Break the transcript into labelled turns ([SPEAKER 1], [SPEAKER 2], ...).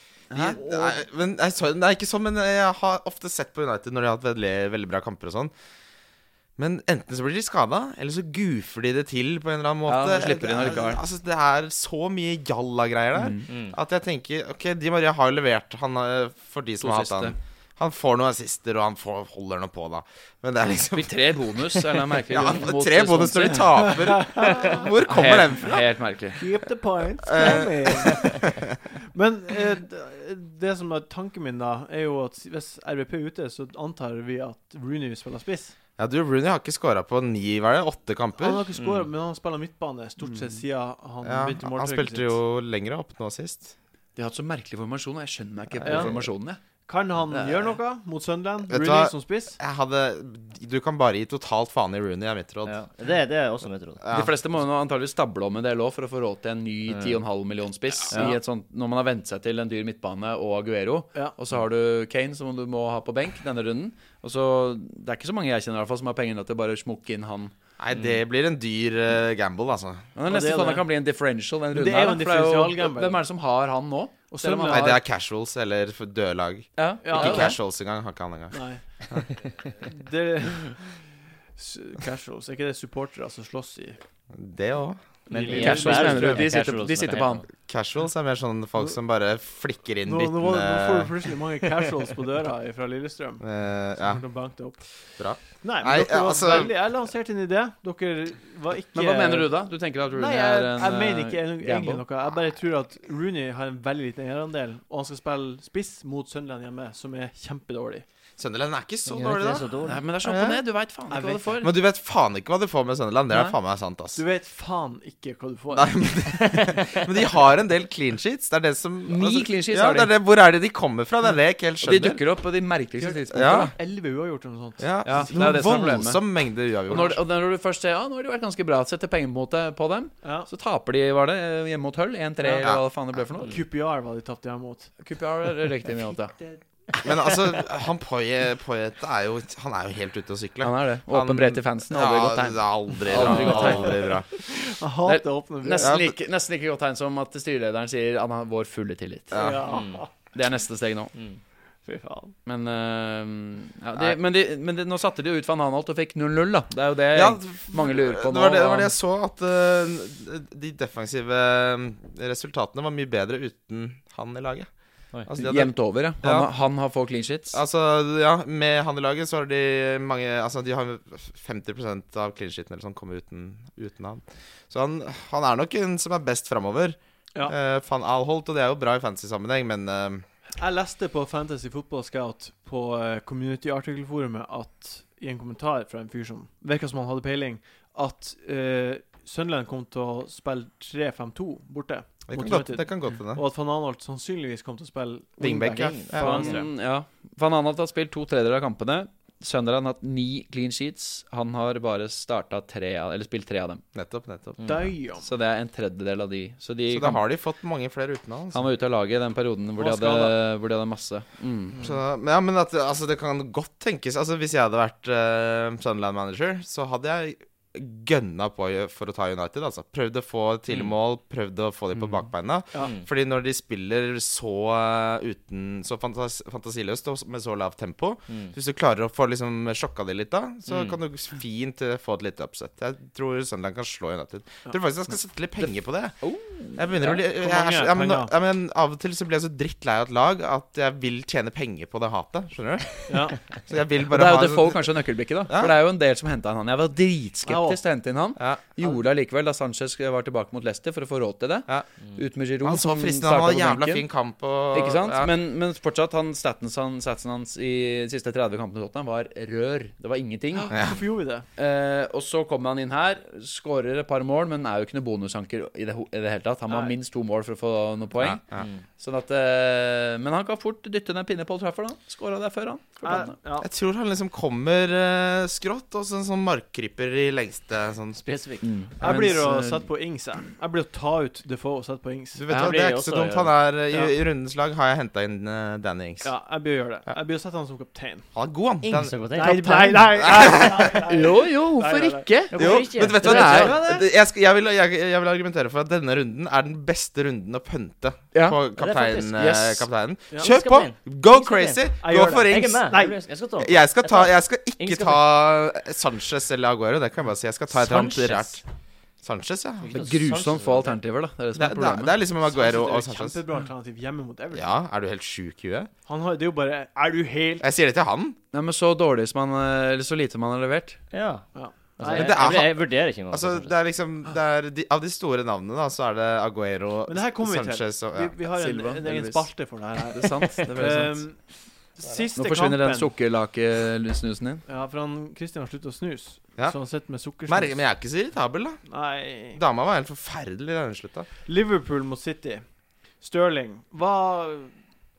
[SPEAKER 1] Hæ? Nei, men, nei, sorry, det er ikke sånn, men jeg har ofte sett på United når de har hatt veldig, veldig bra kamper og sånn. Men enten så blir de skada, eller så goofer de det til på en eller annen
[SPEAKER 2] Ja,
[SPEAKER 1] måte.
[SPEAKER 2] så slipper de inn allikevel.
[SPEAKER 1] altså, det Mm. er så mye jalla-greier der
[SPEAKER 2] Mm.
[SPEAKER 1] at jeg tenker OK, Di Maria har jo levert han, eh, for de som
[SPEAKER 2] To
[SPEAKER 1] har hatt
[SPEAKER 2] siste.
[SPEAKER 1] han. Han får noen assister, og han får, holder noe på, da. Men det er liksom
[SPEAKER 2] Fikk tre bonus, eller noe merkelig.
[SPEAKER 1] ja,
[SPEAKER 2] grunn, mot
[SPEAKER 1] Tre bonus når de taper. Hvor kommer
[SPEAKER 2] helt,
[SPEAKER 1] den fra?
[SPEAKER 2] Helt merkelig.
[SPEAKER 3] Keep the points
[SPEAKER 1] Eh.
[SPEAKER 3] Men eh, d- det som er tanken min, da, er jo at hvis RBP er ute, så antar vi at Rooney spiller spiss.
[SPEAKER 1] Ja, du, Rooney har ikke scora på ni, hva er det, åtte
[SPEAKER 3] Han
[SPEAKER 1] kamper?
[SPEAKER 3] har ikke skåret, men han spiller midtbane stort sett siden han
[SPEAKER 1] Ja,
[SPEAKER 3] begynte
[SPEAKER 1] han
[SPEAKER 3] måltrykket
[SPEAKER 1] spilte
[SPEAKER 3] sitt.
[SPEAKER 1] jo lengre opp nå sist.
[SPEAKER 2] De har hatt så merkelig formasjon, og jeg skjønner meg ikke på
[SPEAKER 3] Ja.
[SPEAKER 2] formasjonen. Jeg.
[SPEAKER 3] Kan han
[SPEAKER 2] Det-
[SPEAKER 3] gjøre noe mot Sunderland?
[SPEAKER 1] Vet du
[SPEAKER 3] Rooney
[SPEAKER 1] hva?
[SPEAKER 3] som spiss?
[SPEAKER 1] Jeg hadde Du kan bare gi totalt faen i Rooney, er mitt råd.
[SPEAKER 4] Ja. Det, det er også mitt råd.
[SPEAKER 1] Ja.
[SPEAKER 2] De fleste må jo nå antageligvis stable om en del òg for å få råd til en ny 10,5 million spiss.
[SPEAKER 4] Ja.
[SPEAKER 2] I et sånt, når man har vent seg til en dyr midtbane og Aguero.
[SPEAKER 3] Ja.
[SPEAKER 2] Og så har du Kane, som du må ha på benk denne runden. Og så, Det er ikke så mange jeg kjenner i hvert fall som har penger nok til å bare smukke inn han.
[SPEAKER 1] Nei, det blir en dyr eh, gamble, altså.
[SPEAKER 2] Men det er
[SPEAKER 3] Og det
[SPEAKER 2] nesten
[SPEAKER 3] er
[SPEAKER 2] sånn
[SPEAKER 3] det.
[SPEAKER 2] det kan bli en differential. Den
[SPEAKER 3] Men
[SPEAKER 2] runden
[SPEAKER 3] det er jo
[SPEAKER 2] her,
[SPEAKER 3] en
[SPEAKER 2] da, for det er
[SPEAKER 3] differential gamble.
[SPEAKER 2] Hvem er det som har han nå?
[SPEAKER 3] Og
[SPEAKER 2] Selv om han
[SPEAKER 3] Sunderland
[SPEAKER 1] Nei, det
[SPEAKER 3] har-
[SPEAKER 1] er casuals eller for døde lag.
[SPEAKER 2] Ja,
[SPEAKER 3] Ja,
[SPEAKER 1] Ikke
[SPEAKER 3] det er det.
[SPEAKER 1] casuals engang. Har ikke han engang.
[SPEAKER 3] Nei. det Su- Casuals, er ikke det supportere som slåss i
[SPEAKER 1] Det òg.
[SPEAKER 4] Men
[SPEAKER 3] Lille-
[SPEAKER 4] igjen,
[SPEAKER 2] Casuals
[SPEAKER 4] der
[SPEAKER 2] mener du?
[SPEAKER 4] tror jeg
[SPEAKER 2] De sitter-
[SPEAKER 4] casuals
[SPEAKER 2] de sitter
[SPEAKER 4] mener
[SPEAKER 2] på han.
[SPEAKER 4] helt annet.
[SPEAKER 1] Casuals er mer sånn folk som bare flikker inn
[SPEAKER 3] Nå, nå, var- nå får du
[SPEAKER 1] byttene.
[SPEAKER 3] plutselig mange casuals på døra fra Lillestrøm.
[SPEAKER 1] eh,
[SPEAKER 3] Ja.
[SPEAKER 1] ja.
[SPEAKER 3] Bank det opp.
[SPEAKER 1] Bra.
[SPEAKER 3] Nei, men
[SPEAKER 1] Nei,
[SPEAKER 3] dere var
[SPEAKER 1] altså-
[SPEAKER 3] veldig Jeg lanserte en idé. Dere var ikke
[SPEAKER 2] Men hva mener du, da? Du tenker at Rooney
[SPEAKER 3] Nei, jeg,
[SPEAKER 2] er en
[SPEAKER 3] jeg mener
[SPEAKER 2] eh,
[SPEAKER 3] ikke en- egentlig
[SPEAKER 2] gamble?
[SPEAKER 3] noe. Jeg bare tror at Rooney har en veldig liten eierandel, og han skal spille spiss mot Sunderland hjemme, som er kjempedårlig.
[SPEAKER 1] Sunderland er ikke så
[SPEAKER 4] Jeg vet
[SPEAKER 1] dårlig,
[SPEAKER 4] det
[SPEAKER 1] da.
[SPEAKER 4] er så dårlig.
[SPEAKER 2] Nei, men det er så opp og ned. Du veit faen ikke hva du får.
[SPEAKER 1] Men du vet faen ikke hva du får med Sunderland. Det er
[SPEAKER 2] Nei.
[SPEAKER 1] faen meg sant, ass.
[SPEAKER 3] Du vet faen ikke hva du får.
[SPEAKER 1] Nei, men, men de har en del clean sheets. Det er det som
[SPEAKER 2] Ni clean
[SPEAKER 1] Altså,
[SPEAKER 2] sheets
[SPEAKER 1] ja,
[SPEAKER 2] har de.
[SPEAKER 1] Det er det, hvor er det de kommer fra? Det er det jeg ikke helt
[SPEAKER 2] Og de
[SPEAKER 1] skjønner.
[SPEAKER 2] dukker opp på de
[SPEAKER 1] Ja.
[SPEAKER 2] merkeligste tidspunktene. da.
[SPEAKER 3] Elleve uavgjort eller noe sånt.
[SPEAKER 1] Ja,
[SPEAKER 2] Ja, det er
[SPEAKER 1] Noen
[SPEAKER 2] det som er problemet.
[SPEAKER 1] voldsom mengde
[SPEAKER 2] Og, når,
[SPEAKER 1] uavgjort.
[SPEAKER 2] og når du først ser ja, nå har de vært ganske bra, setter penger på, mot- på dem,
[SPEAKER 3] Ja.
[SPEAKER 2] så taper de, var det, eh, hjemme mot Hull 1-3
[SPEAKER 3] Ja.
[SPEAKER 2] eller hva faen det ble for noe.
[SPEAKER 3] QPR var de tapte hjemme mot.
[SPEAKER 2] QPR røyk inn i alt, ja.
[SPEAKER 1] Men altså, han Poyet er jo Han er jo helt ute å sykle.
[SPEAKER 2] Han er det.
[SPEAKER 1] Han-
[SPEAKER 2] Åpen brev til fansen. Aldri
[SPEAKER 1] Ja,
[SPEAKER 2] godt tegn.
[SPEAKER 1] det er aldri bra.
[SPEAKER 2] Aldri
[SPEAKER 1] Aldri,
[SPEAKER 2] godt tegn.
[SPEAKER 1] bra.
[SPEAKER 3] Jeg hater åpne brev.
[SPEAKER 2] Nesten like, nesten like godt tegn som at styrelederen sier han har vår fulle tillit.
[SPEAKER 1] Ja.
[SPEAKER 2] Mm.
[SPEAKER 3] Ja.
[SPEAKER 2] Det er neste steg nå.
[SPEAKER 4] Mm.
[SPEAKER 3] Fy faen.
[SPEAKER 2] Men, øh, ja, de, men, de, men de, nå satte de jo ut van Anholt og fikk 0-0, da. Det er jo det
[SPEAKER 1] Ja,
[SPEAKER 2] mange lurer på
[SPEAKER 1] det
[SPEAKER 2] nå. um,
[SPEAKER 1] var det, det var det jeg
[SPEAKER 2] og-
[SPEAKER 1] så, at eh, de defensive resultatene var mye bedre uten han i laget.
[SPEAKER 4] Oi.
[SPEAKER 1] Altså, de hadde-
[SPEAKER 2] Jevnt over, ja. Han,
[SPEAKER 1] Ja.
[SPEAKER 2] han har få clean sheets.
[SPEAKER 1] Altså, ja, med han i laget så har de mange Altså, de har 50 av clean sheeten eller sånn kommer uten, uten han. Så han, han er nok en som er best framover.
[SPEAKER 3] Ja.
[SPEAKER 1] Eh, Van Alholt, og det er jo bra i fantasy-sammenheng, men eh,
[SPEAKER 3] Jeg leste på Fantasy Football Scout på eh, Community Article-forumet at i en kommentar fra en fyr som virka som han hadde peiling, at uh, Sunderland kom til å spille 3-5-2 borte,
[SPEAKER 1] det,
[SPEAKER 3] Mot
[SPEAKER 1] kan godt,
[SPEAKER 3] United.
[SPEAKER 1] det kan godt hende.
[SPEAKER 3] og at van Anholt sannsynligvis kom til å spille
[SPEAKER 1] Wingback, ja.
[SPEAKER 4] wing,
[SPEAKER 1] ja.
[SPEAKER 3] faen.
[SPEAKER 2] Han, ja. Van Anholt har spilt to tredjedeler av kampene. Sunderland har hatt ni clean sheets. Han har bare starta tre av, Eller spilt tre av dem.
[SPEAKER 1] Nettopp, nettopp.
[SPEAKER 3] Døyom.
[SPEAKER 2] Så det er en tredjedel av de. Så, de
[SPEAKER 1] Så da
[SPEAKER 2] kamp-
[SPEAKER 1] har de fått mange flere uten han. altså.
[SPEAKER 2] han var ute av laget i den perioden hvor de
[SPEAKER 3] Og
[SPEAKER 2] hadde, hvor de hadde masse. Mm.
[SPEAKER 1] Så, men ja, men at, altså, det kan godt tenkes Altså, Hvis jeg hadde vært eh, Sunderland-manager, så hadde jeg gønna på for å ta United. altså. Prøvd å få tidlig
[SPEAKER 4] Mm.
[SPEAKER 1] mål, prøvd å få dem på bakbeina.
[SPEAKER 3] Ja.
[SPEAKER 4] Mm.
[SPEAKER 1] Fordi når de spiller så eh, uten Så fantas fantasiløst og med så lavt tempo
[SPEAKER 4] Mm.
[SPEAKER 1] Hvis du klarer å få liksom sjokka de litt da, så
[SPEAKER 4] Mm.
[SPEAKER 1] kan du fint eh, få et lite upset. Jeg tror Sunderland kan slå United. Jeg tror faktisk jeg skal sette litt penger på det.
[SPEAKER 2] Oh.
[SPEAKER 1] Jeg begynner å bli jeg,
[SPEAKER 3] hvor
[SPEAKER 1] er
[SPEAKER 3] mange
[SPEAKER 1] så- ja, men,
[SPEAKER 3] penger?
[SPEAKER 1] ja, men Av og til så blir jeg så drittlei av et lag at jeg vil tjene penger på det hatet. Skjønner du?
[SPEAKER 3] Ja.
[SPEAKER 1] Så jeg vil
[SPEAKER 2] Og
[SPEAKER 1] bare
[SPEAKER 2] det er
[SPEAKER 1] ha en
[SPEAKER 2] jo Defoe
[SPEAKER 1] sånn-
[SPEAKER 2] kanskje er nøkkelblikket, da.
[SPEAKER 1] Ja.
[SPEAKER 2] For det er jo en del som henta inn han. Jeg var
[SPEAKER 3] Ja, og-
[SPEAKER 2] dritskeptisk til å hente inn han.
[SPEAKER 1] ja.
[SPEAKER 2] Gjorde det likevel da Sanchez var tilbake mot Leicester for å få råd til det. Mm.
[SPEAKER 1] Ja.
[SPEAKER 2] Ut med Giroud.
[SPEAKER 1] Han så
[SPEAKER 2] som
[SPEAKER 1] sånn fristende
[SPEAKER 2] startet
[SPEAKER 1] Han hadde
[SPEAKER 2] på
[SPEAKER 1] jævla
[SPEAKER 2] benken.
[SPEAKER 1] fin kamp og
[SPEAKER 2] Ikke sant?
[SPEAKER 1] Ja.
[SPEAKER 2] Men, men fortsatt, han statsen, han, statsen hans i de siste 30 kampene i Tottenham var rør. Det var ingenting.
[SPEAKER 3] Hvorfor gjorde vi det?
[SPEAKER 2] Eh, og så kommer han inn her, skårer et par mål, men er jo ikke noe bonusanker i det, ho- i det hele tatt. Han må ha
[SPEAKER 3] Nei.
[SPEAKER 2] minst to mål for å få noen poeng.
[SPEAKER 1] Ja.
[SPEAKER 4] Mm.
[SPEAKER 2] Sånn at, eh, men han kan fort dytte ned pinne på Old Trafford. da. Skåra der før, han.
[SPEAKER 3] Jeg,
[SPEAKER 2] Fortsatt.
[SPEAKER 3] ja.
[SPEAKER 1] Jeg tror han liksom kommer eh, skrått, og så en sånn markkryper i lengste sånn
[SPEAKER 4] Spesifikt.
[SPEAKER 2] Mm.
[SPEAKER 3] jeg blir å
[SPEAKER 2] Mens, eh,
[SPEAKER 3] sette på Ings, jeg. Jeg blir å ta ut Defoe og sette på Ings.
[SPEAKER 1] Du vet
[SPEAKER 4] Ja,
[SPEAKER 1] hva,
[SPEAKER 4] det
[SPEAKER 1] Det er
[SPEAKER 4] blir
[SPEAKER 1] ikke så
[SPEAKER 4] også,
[SPEAKER 1] dumt.
[SPEAKER 4] ja.
[SPEAKER 1] Han er eh, I,
[SPEAKER 3] Ja.
[SPEAKER 1] i rundens lag har jeg henta inn eh, Danny Ings.
[SPEAKER 3] Ja, jeg blir å gjøre det.
[SPEAKER 1] Ja.
[SPEAKER 3] Jeg blir å sette han som kaptein.
[SPEAKER 1] Han er god, han.
[SPEAKER 4] Ingen som
[SPEAKER 1] Den,
[SPEAKER 4] går til.
[SPEAKER 3] Nei, nei, nei, nei, nei, nei.
[SPEAKER 2] Jo, jo, hvorfor
[SPEAKER 3] Nei, nei, nei.
[SPEAKER 2] ikke?
[SPEAKER 4] Ja,
[SPEAKER 1] jo,
[SPEAKER 4] hvorfor ikke?
[SPEAKER 1] men vet du hva det
[SPEAKER 2] Det er
[SPEAKER 1] er?
[SPEAKER 3] bra,
[SPEAKER 1] Jeg, skal, jeg, vil, jeg, jeg vil argumentere for at denne runden er den beste runden å pønte
[SPEAKER 2] Ja.
[SPEAKER 1] på
[SPEAKER 4] Ja, det er
[SPEAKER 1] kaptein,
[SPEAKER 4] faktisk-
[SPEAKER 1] eh,
[SPEAKER 2] yes.
[SPEAKER 1] kapteinen.
[SPEAKER 3] Ja.
[SPEAKER 1] Kjør
[SPEAKER 4] Skal
[SPEAKER 1] på!
[SPEAKER 4] man
[SPEAKER 1] Go
[SPEAKER 4] Ings skal
[SPEAKER 1] crazy!
[SPEAKER 3] Jeg
[SPEAKER 1] Gå
[SPEAKER 3] gjør
[SPEAKER 1] for
[SPEAKER 3] det.
[SPEAKER 4] Jeg er
[SPEAKER 1] Ings.
[SPEAKER 4] med.
[SPEAKER 3] Nei.
[SPEAKER 4] Jeg blir- Jeg skal ta den.
[SPEAKER 1] Jeg skal, ta,
[SPEAKER 4] Jeg tar-
[SPEAKER 1] jeg skal
[SPEAKER 4] Ings
[SPEAKER 1] ikke
[SPEAKER 4] skal
[SPEAKER 1] ta Sanchez eller Aguero. Det kan jeg bare si. Jeg skal ta et eller annet rært. Sanchez, ja.
[SPEAKER 2] Det er grusomt få alternativer, da. Det er det
[SPEAKER 1] Det,
[SPEAKER 2] som er
[SPEAKER 1] er- det, er-
[SPEAKER 2] problemet.
[SPEAKER 1] det er liksom Aguero og
[SPEAKER 3] Jeg synes det er et
[SPEAKER 1] Sanchez.
[SPEAKER 3] Kjempebra alternativ hjemme mot Everton.
[SPEAKER 1] Ja, er du helt sjuk i huet?
[SPEAKER 3] Han har, det er jo bare Er du helt
[SPEAKER 1] Jeg sier det til han.
[SPEAKER 2] Nei, men så dårlig som han eh, Eller så lite man har levert.
[SPEAKER 4] Ja.
[SPEAKER 3] Ja.
[SPEAKER 4] Altså,
[SPEAKER 3] Nei,
[SPEAKER 4] jeg,
[SPEAKER 1] det er
[SPEAKER 4] jeg,
[SPEAKER 1] han-
[SPEAKER 4] jeg vurderer ikke engang.
[SPEAKER 1] Altså, det er liksom det er de, Av de store navnene, da, så er det Aguero,
[SPEAKER 3] Men det her kommer vi til.
[SPEAKER 1] Sanchez og
[SPEAKER 3] vi,
[SPEAKER 1] ja.
[SPEAKER 3] vi har en,
[SPEAKER 2] Silva,
[SPEAKER 3] en egen
[SPEAKER 2] Elvis.
[SPEAKER 3] spalte for det her.
[SPEAKER 2] Det er sant. Det er veldig sant.
[SPEAKER 3] Um, siste
[SPEAKER 2] Nå forsvinner den
[SPEAKER 3] kampen
[SPEAKER 2] sukkerlakesnusen din.
[SPEAKER 3] Ja, for han Kristian har sluttet å snuse,
[SPEAKER 1] Ja.
[SPEAKER 3] så han sitter med
[SPEAKER 1] Merke, men
[SPEAKER 3] sukkersnus.
[SPEAKER 1] jeg er ikke så irritabel, da.
[SPEAKER 3] Nei
[SPEAKER 1] Dama var helt forferdelig da hun slutta.
[SPEAKER 3] Liverpool mot City. Stirling var